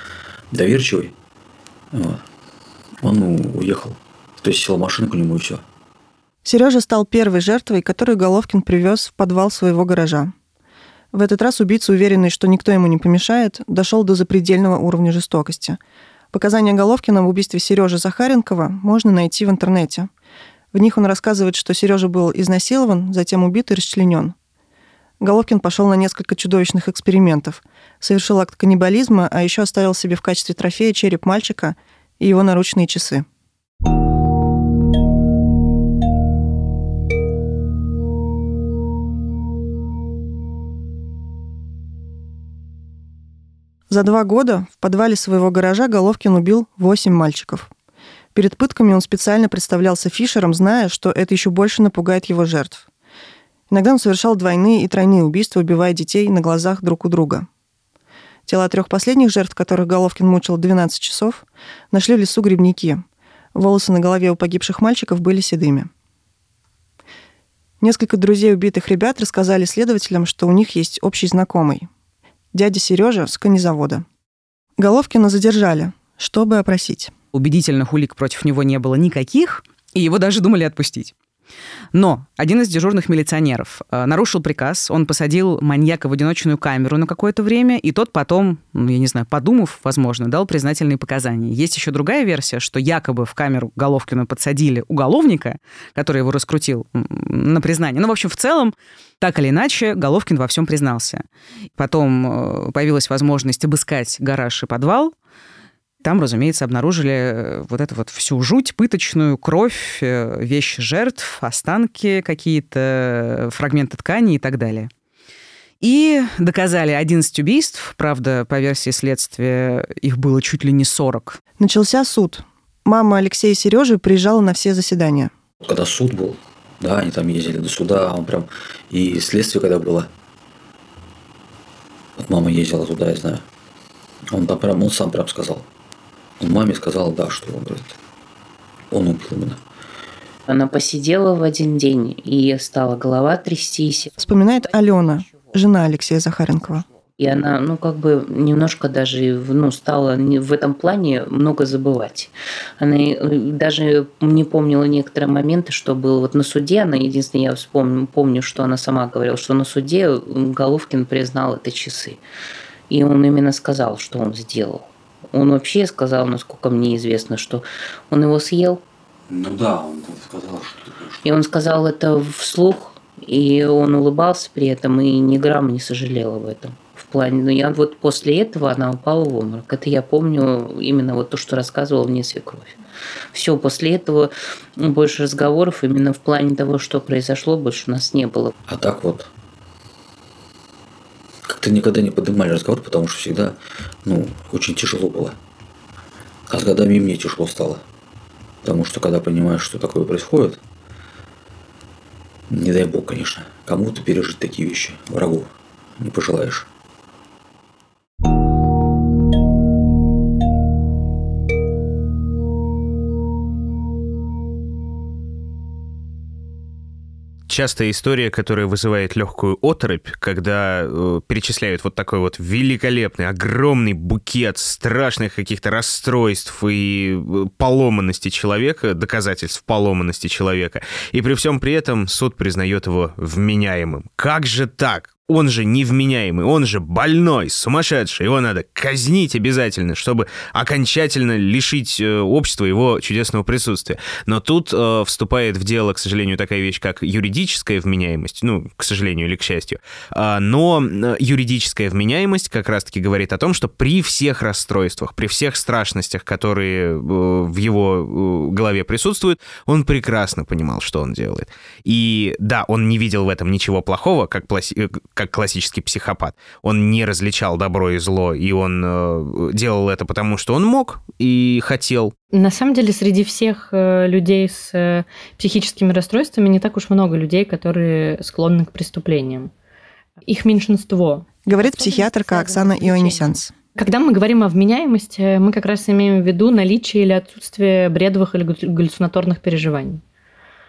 доверчивый. Вот. Он ну, уехал. То есть сел в машину к нему и все. Сережа стал первой жертвой, которую Головкин привез в подвал своего гаража. В этот раз убийца, уверенный, что никто ему не помешает, дошел до запредельного уровня жестокости. Показания Головкина в убийстве Сережи Захаренкова можно найти в интернете. В них он рассказывает, что Сережа был изнасилован, затем убит и расчленен. Головкин пошел на несколько чудовищных экспериментов, совершил акт каннибализма, а еще оставил себе в качестве трофея череп мальчика и его наручные часы. За два года в подвале своего гаража Головкин убил восемь мальчиков. Перед пытками он специально представлялся Фишером, зная, что это еще больше напугает его жертв. Иногда он совершал двойные и тройные убийства, убивая детей на глазах друг у друга. Тела трех последних жертв, которых Головкин мучил 12 часов, нашли в лесу грибники. Волосы на голове у погибших мальчиков были седыми. Несколько друзей убитых ребят рассказали следователям, что у них есть общий знакомый – дядя Сережа с конезавода. Головкина задержали, чтобы опросить. Убедительных улик против него не было никаких, и его даже думали отпустить. Но один из дежурных милиционеров э, нарушил приказ, он посадил маньяка в одиночную камеру на какое-то время, и тот потом, ну, я не знаю, подумав, возможно, дал признательные показания. Есть еще другая версия, что якобы в камеру Головкина подсадили уголовника, который его раскрутил на признание. Ну, в общем, в целом, так или иначе, Головкин во всем признался. Потом э, появилась возможность обыскать гараж и подвал, Там, разумеется, обнаружили э, вот эту вот всю жуть, пыточную, кровь, э, вещи жертв, останки какие-то, фрагменты ткани и так далее. И доказали 11 убийств. Правда, по версии следствия, их было чуть ли не 40. Начался суд. Мама Алексея Сережи приезжала на все заседания. Когда суд был, да, они там ездили до суда, он прям... И следствие когда было, вот мама ездила туда, я знаю. Он там прям, он сам прям сказал. Он маме сказал, да, что он говорит, он убил именно. Она посидела в один день и стала голова трястись. Вспоминает Алена, жена Алексея Захаренкова. И она, ну, как бы немножко даже, ну, стала в этом плане много забывать. Она даже не помнила некоторые моменты, что было вот на суде. Она, единственное, я вспомню, помню, что она сама говорила, что на суде Головкин признал это часы. И он именно сказал, что он сделал. Он вообще сказал, насколько мне известно, что он его съел. Ну да, он сказал, что... И он сказал это вслух, и он улыбался при этом, и ни грамма не сожалел об этом. В плане, ну я вот после этого она упала в обморок. Это я помню именно вот то, что рассказывала мне свекровь. Все, после этого больше разговоров именно в плане того, что произошло, больше у нас не было. А так вот, как-то никогда не поднимали разговор, потому что всегда, ну, очень тяжело было. А с годами мне тяжело стало. Потому что когда понимаешь, что такое происходит, не дай бог, конечно, кому-то пережить такие вещи, врагу не пожелаешь. Частая история, которая вызывает легкую оторопь, когда э, перечисляют вот такой вот великолепный, огромный букет страшных каких-то расстройств и э, поломанности человека, доказательств поломанности человека, и при всем при этом суд признает его вменяемым. Как же так? Он же невменяемый, он же больной, сумасшедший, его надо казнить обязательно, чтобы окончательно лишить э, общества его чудесного присутствия. Но тут э, вступает в дело, к сожалению, такая вещь, как юридическая вменяемость, ну, к сожалению или к счастью. А, но э, юридическая вменяемость как раз-таки говорит о том, что при всех расстройствах, при всех страшностях, которые э, в его голове присутствуют, он прекрасно понимал, что он делает. И да, он не видел в этом ничего плохого, как пласи как классический психопат. Он не различал добро и зло, и он э, делал это потому, что он мог и хотел. На самом деле, среди всех э, людей с э, психическими расстройствами не так уж много людей, которые склонны к преступлениям. Их меньшинство. Говорит психиатрка Оксана Ионисянс. Когда мы говорим о вменяемости, мы как раз имеем в виду наличие или отсутствие бредовых или галлюцинаторных переживаний.